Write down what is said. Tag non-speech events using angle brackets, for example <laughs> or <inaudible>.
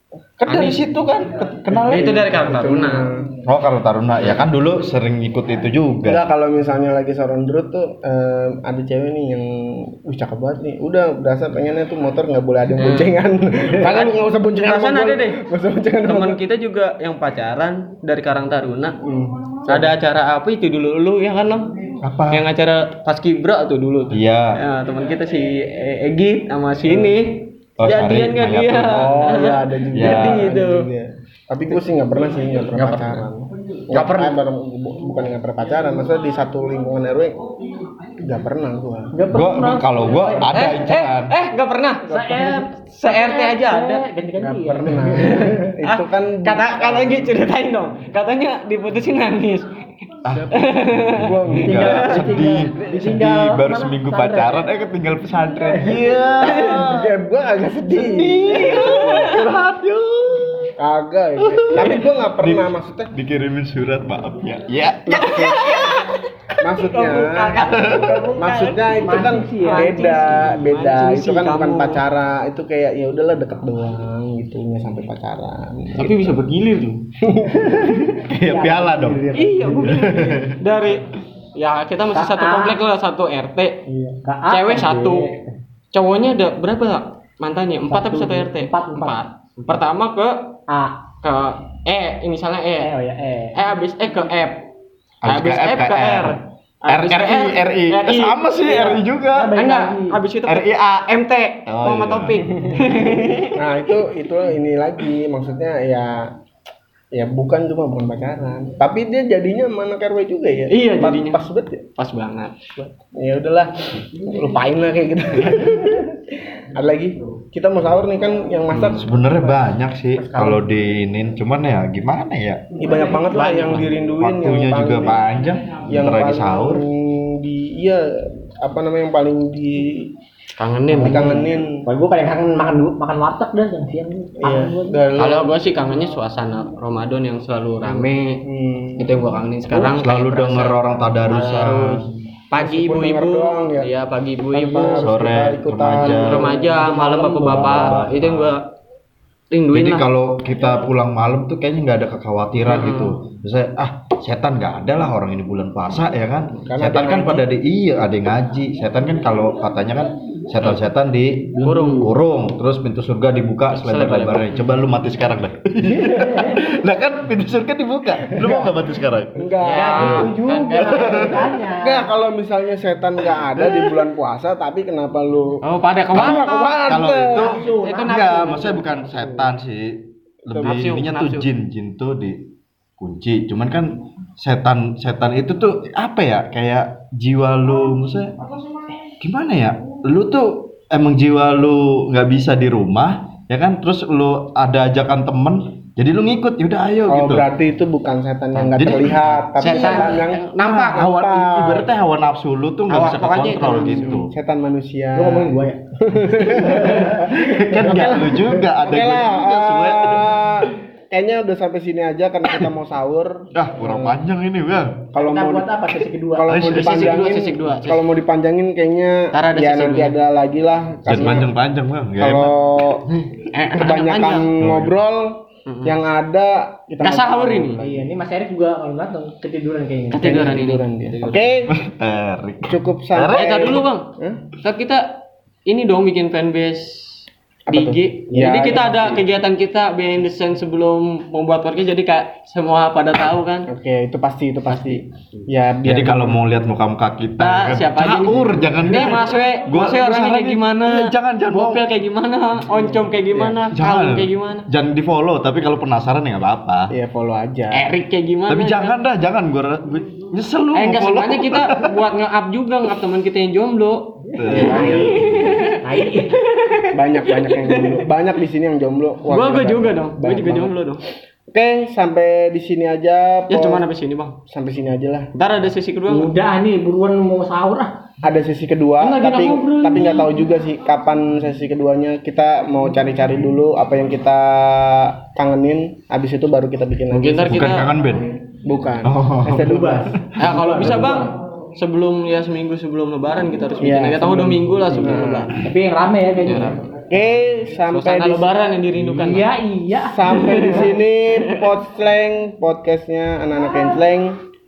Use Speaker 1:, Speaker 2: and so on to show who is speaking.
Speaker 1: Kan dari situ kan ke- kenalnya.
Speaker 2: Nah, Itu dari Karang
Speaker 3: Itu
Speaker 2: Taruna.
Speaker 3: mah.
Speaker 1: Oh kalau Taruna ya kan dulu sering ikut itu juga.
Speaker 3: Enggak kalau misalnya lagi soron derut tuh em, ada cewek nih yang wih cakep banget nih. Udah berasa pengennya tuh motor nggak boleh ada yang boncengan. Kalian nggak usah boncengan. sama
Speaker 2: Perasaan
Speaker 3: gua.
Speaker 2: ada deh.
Speaker 3: Nggak usah boncengan. sama
Speaker 2: Teman kita juga yang pacaran dari Karang Taruna.
Speaker 3: Hmm.
Speaker 2: Ada acara apa itu dulu lu ya kan Lam?
Speaker 1: Apa?
Speaker 2: Yang acara paskibra tuh dulu. tuh.
Speaker 1: Iya.
Speaker 2: Ya, teman kita si E- Egi sama si ini.
Speaker 1: Oh,
Speaker 2: Jadian
Speaker 1: Sari,
Speaker 2: kan
Speaker 1: Maya
Speaker 2: dia.
Speaker 1: Putri.
Speaker 3: Oh iya ada juga.
Speaker 1: Iya.
Speaker 3: Ada
Speaker 2: Gitu.
Speaker 3: juga. Tapi gue sih nggak pernah sih nggak pernah pacaran. Nggak pernah. bu- Bukan nggak pernah pacaran. Maksudnya di satu lingkungan RW nggak pernah gua.
Speaker 4: Gak
Speaker 1: Gua
Speaker 4: pernah.
Speaker 1: kalau gua
Speaker 2: <laughs>
Speaker 1: ada
Speaker 2: Eh, eh,
Speaker 1: incaran.
Speaker 2: eh, nggak pernah. Se
Speaker 4: Eh,
Speaker 2: RT aja ada.
Speaker 4: Ganti-ganti.
Speaker 3: Nggak
Speaker 4: ya.
Speaker 3: pernah. Itu
Speaker 2: Ah,
Speaker 3: kan
Speaker 2: kata kata Egi ceritain dong. Katanya diputusin nangis.
Speaker 1: Gua
Speaker 4: Ditinggal,
Speaker 1: Ah, enggak sedih.
Speaker 4: ditinggal.
Speaker 1: Sedih baru
Speaker 4: Mana?
Speaker 1: seminggu
Speaker 4: Pesantren.
Speaker 1: pacaran eh ketinggal pesantren.
Speaker 3: Iya. Ya gue agak sedih.
Speaker 1: Curhat yuk.
Speaker 3: Kagak. ya. Tapi gue nggak pernah maksudnya
Speaker 1: Dikirimin surat maaf ya. Iya.
Speaker 3: maksudnya maksudnya itu kan
Speaker 4: Mancing sih ya.
Speaker 3: beda beda
Speaker 2: Mancing
Speaker 3: itu
Speaker 2: sih
Speaker 3: kan bukan
Speaker 2: kamu.
Speaker 3: pacara itu kayak ya udahlah deket doang gitu nggak sampai pacaran
Speaker 2: Tapi bisa bergilir tuh.
Speaker 1: Kayak piala dong.
Speaker 2: Iya, gua bilang. dari ya kita masih satu komplek lah, satu RT.
Speaker 4: Ah, Iya. Nggak apa,
Speaker 2: Cewek
Speaker 4: Dek.
Speaker 2: satu. Cowoknya ada berapa mantannya? Empat tapi
Speaker 4: Satu.
Speaker 2: satu RT.
Speaker 4: Empat, empat.
Speaker 2: Pertama ke
Speaker 4: A.
Speaker 2: ke E, inisialnya E.
Speaker 4: Eh, oh ya, eh.
Speaker 2: E habis E ke F.
Speaker 1: Habis
Speaker 2: Habis
Speaker 1: ke Ah, F
Speaker 2: F
Speaker 1: ke
Speaker 2: ke
Speaker 1: R.
Speaker 2: R.
Speaker 1: R
Speaker 2: Habis
Speaker 1: RI
Speaker 2: ke R,
Speaker 1: RI. Eh, Sama sih RI juga.
Speaker 2: Eh, Enggak,
Speaker 4: Lagi.
Speaker 2: habis itu ke
Speaker 1: RIA.
Speaker 2: MT.
Speaker 1: Oh,
Speaker 2: Oh, sama
Speaker 1: iya. <laughs>
Speaker 2: topik.
Speaker 3: nah itu itu ini lagi maksudnya ya ya bukan cuma bukan pacaran tapi dia jadinya mana RW juga ya
Speaker 2: Iya,
Speaker 3: Pas-
Speaker 2: jadinya.
Speaker 3: pas banget ya
Speaker 2: Pas banget.
Speaker 3: ya udahlah lupain lah kayak gitu ada lagi kita mau sahur nih kan yang masak
Speaker 1: Sebenarnya banyak sih kalau diinin cuman ya gimana ya?
Speaker 3: Ih, banyak banget lah yang dirinduin yang
Speaker 1: Waktunya juga
Speaker 3: paling-
Speaker 1: panjang.
Speaker 3: yang
Speaker 1: Yang lagi
Speaker 3: paling
Speaker 1: sahur.
Speaker 3: di iya apa namanya yang paling di
Speaker 2: kangenin
Speaker 3: dikangenin
Speaker 4: Kalau gue paling kangen makan makan warteg dah jam siang.
Speaker 3: iya
Speaker 4: Kangen gua.
Speaker 3: dan
Speaker 2: kalau gue sih kangennya suasana Ramadan yang selalu rame
Speaker 3: Hmm.
Speaker 2: itu yang gue kangenin sekarang
Speaker 1: selalu
Speaker 2: kayak
Speaker 1: denger
Speaker 2: berasa-
Speaker 1: orang tadarusan
Speaker 2: Tadarus. pagi
Speaker 3: Meskipun
Speaker 2: ibu-ibu
Speaker 3: denger doang ya.
Speaker 2: iya pagi
Speaker 3: Tanpa
Speaker 2: ibu-ibu
Speaker 3: harus
Speaker 1: sore,
Speaker 3: kita ikutan
Speaker 1: remaja.
Speaker 2: remaja malam bapak-bapak itu yang gue rinduin
Speaker 1: Jadi
Speaker 2: lah
Speaker 1: kalau kita pulang malam tuh kayaknya nggak ada kekhawatiran gitu. Misalnya ah setan nggak ada lah orang ini bulan puasa ya kan. setan kan pada di iya ada yang ngaji. Setan kan kalau katanya kan setan-setan di
Speaker 2: Kurung.
Speaker 1: kurung. Terus pintu surga dibuka selebar-lebarnya. Coba lu mati sekarang deh. nah kan pintu surga dibuka. Lu mau nggak mati sekarang?
Speaker 3: enggak
Speaker 2: Ya, kan, kan.
Speaker 3: enggak kalau misalnya setan nggak ada di bulan puasa tapi kenapa lu
Speaker 2: oh pada
Speaker 3: Kenapa
Speaker 2: kemana
Speaker 3: ke warteg?
Speaker 1: Kalau itu
Speaker 2: Itu
Speaker 1: enggak,
Speaker 2: nafsu.
Speaker 1: maksudnya bukan setan sih. Lebih
Speaker 2: Nafsu,
Speaker 1: ininya tuh
Speaker 2: nafsu.
Speaker 1: jin, jin tuh dikunci. Cuman kan setan setan itu tuh apa ya? Kayak jiwa lu maksudnya gimana ya? Lu tuh emang jiwa lu nggak bisa di rumah, ya kan? Terus lu ada ajakan temen, jadi lu ngikut, yaudah ayo
Speaker 3: oh
Speaker 1: gitu.
Speaker 3: berarti itu bukan setan yang nggak
Speaker 1: Jadi,
Speaker 3: terlihat tapi
Speaker 1: setan
Speaker 3: setan, yang
Speaker 1: Nampak hawa
Speaker 3: Nampak.
Speaker 1: ibaratnya hawa nafsu lu tuh nggak
Speaker 2: Hawa-
Speaker 1: bisa
Speaker 2: pokoknya itu
Speaker 1: kontrol
Speaker 2: nafsu.
Speaker 1: gitu.
Speaker 3: setan manusia
Speaker 4: Lu ngomongin gue ya.
Speaker 1: kan nggak lu juga ada
Speaker 3: Oke
Speaker 1: gue
Speaker 3: lah,
Speaker 1: juga semuanya.
Speaker 3: eh, kayaknya udah sampai sini aja karena kita mau sahur.
Speaker 1: Dah kurang panjang ini bang.
Speaker 3: Kalau
Speaker 4: Kita
Speaker 3: mau
Speaker 4: buat apa sesi kedua?
Speaker 3: kalau
Speaker 1: Eh,
Speaker 3: mau
Speaker 1: sesi- sesi
Speaker 2: kedua,
Speaker 3: dipanjangin,
Speaker 2: sesi kedua, sesi-
Speaker 3: kalau mau dipanjangin kayaknya
Speaker 2: Ntar ada
Speaker 3: ya
Speaker 2: sesi
Speaker 3: nanti
Speaker 2: kedua.
Speaker 3: ada lagi lah.
Speaker 1: Dan
Speaker 2: Iya.
Speaker 3: Karena
Speaker 1: panjang-panjang bang. Iya, Nggak enak.
Speaker 3: kalau
Speaker 2: Eh,
Speaker 3: kebanyakan ngobrol yang ada kita
Speaker 2: Nggak
Speaker 3: mau-
Speaker 2: sahur ini.
Speaker 4: Iya, ini Mas Erik juga kalau datang ketiduran kayaknya.
Speaker 2: ketiduran ini
Speaker 3: Oke,
Speaker 1: <laughs> Erik.
Speaker 3: cukup
Speaker 2: eh
Speaker 3: sampai.
Speaker 2: tar dulu bang
Speaker 3: Hah?
Speaker 2: Ntar kita ini dong bikin fanbase
Speaker 3: Apa
Speaker 2: di
Speaker 3: tuh?
Speaker 2: IG.
Speaker 3: Ya,
Speaker 2: jadi kita
Speaker 3: ya,
Speaker 2: ada kegiatan kita behind the scene sebelum membuat podcast jadi kak semua pada tahu kan.
Speaker 3: Oke, itu pasti itu pasti. Ya biar
Speaker 1: Jadi kalau mau lihat muka-muka kita,
Speaker 2: Nah,
Speaker 1: ya kan,
Speaker 2: iya, siapa aja nih?
Speaker 1: caur, jangan
Speaker 2: Nih Mas We, Mas
Speaker 1: Gua-
Speaker 2: We
Speaker 1: gua
Speaker 2: orangnya kayak
Speaker 1: saranin.
Speaker 2: gimana?
Speaker 1: Iya, jangan jangan mau.
Speaker 2: Bopel kayak gimana? Oncom kayak gimana?
Speaker 1: Jangan.
Speaker 2: Kalung kayak gimana? Iya.
Speaker 1: Jangan di follow, tapi kalau penasaran ya nggak apa-apa.
Speaker 3: ya follow aja.
Speaker 2: Erik kayak gimana?
Speaker 1: Tapi jangan dah, jangan gua, gua nyesel lu
Speaker 2: Iya. Eh enggak
Speaker 1: nge-follow.
Speaker 2: semuanya kita buat nge-up juga nge-up teman kita yang jomblo.
Speaker 1: Tuh.
Speaker 4: Hai.
Speaker 3: Banyak banyak yang jomblo. Banyak di sini yang jomblo. Wah,
Speaker 2: Gua
Speaker 3: gila,
Speaker 2: gua
Speaker 3: banyak.
Speaker 2: juga dong. Gua
Speaker 3: Banyak
Speaker 2: juga
Speaker 3: banget.
Speaker 2: jomblo dong.
Speaker 3: Oke, sampai di sini
Speaker 2: Ya
Speaker 3: aja. Pol-
Speaker 2: cuma sampai sini, Bang.
Speaker 3: sampai sini aja lah.
Speaker 2: Ntar ada sesi kedua. nggak?
Speaker 4: Udah nih buruan mau sahur ah.
Speaker 3: Ada sesi kedua,
Speaker 2: Enggak, kita
Speaker 3: tapi
Speaker 2: ngobrol.
Speaker 3: tapi nggak tahu juga sih kapan sesi keduanya. Kita mau cari-cari dulu apa yang kita kangenin. Abis itu baru kita bikin
Speaker 2: Mungkin
Speaker 3: lagi.
Speaker 2: ntar
Speaker 1: Bukan
Speaker 2: kita
Speaker 1: kangen Ben.
Speaker 3: Bukan.
Speaker 1: Oh.
Speaker 3: Esta Dubas.
Speaker 2: Ya kalau bisa bang, sebelum ya seminggu sebelum Lebaran kita harus bikin
Speaker 3: Iya,
Speaker 2: aja. Tahu dua minggu lah sebelum Lebaran.
Speaker 4: Tapi yang rame ya kayaknya.
Speaker 2: Iya,
Speaker 3: Oke, sampai
Speaker 2: Suasana
Speaker 3: di
Speaker 2: Lebaran yang dirindukan.
Speaker 4: Iya, iya.
Speaker 3: sampai di sini Podsleng podcastnya anak-anak Ensleng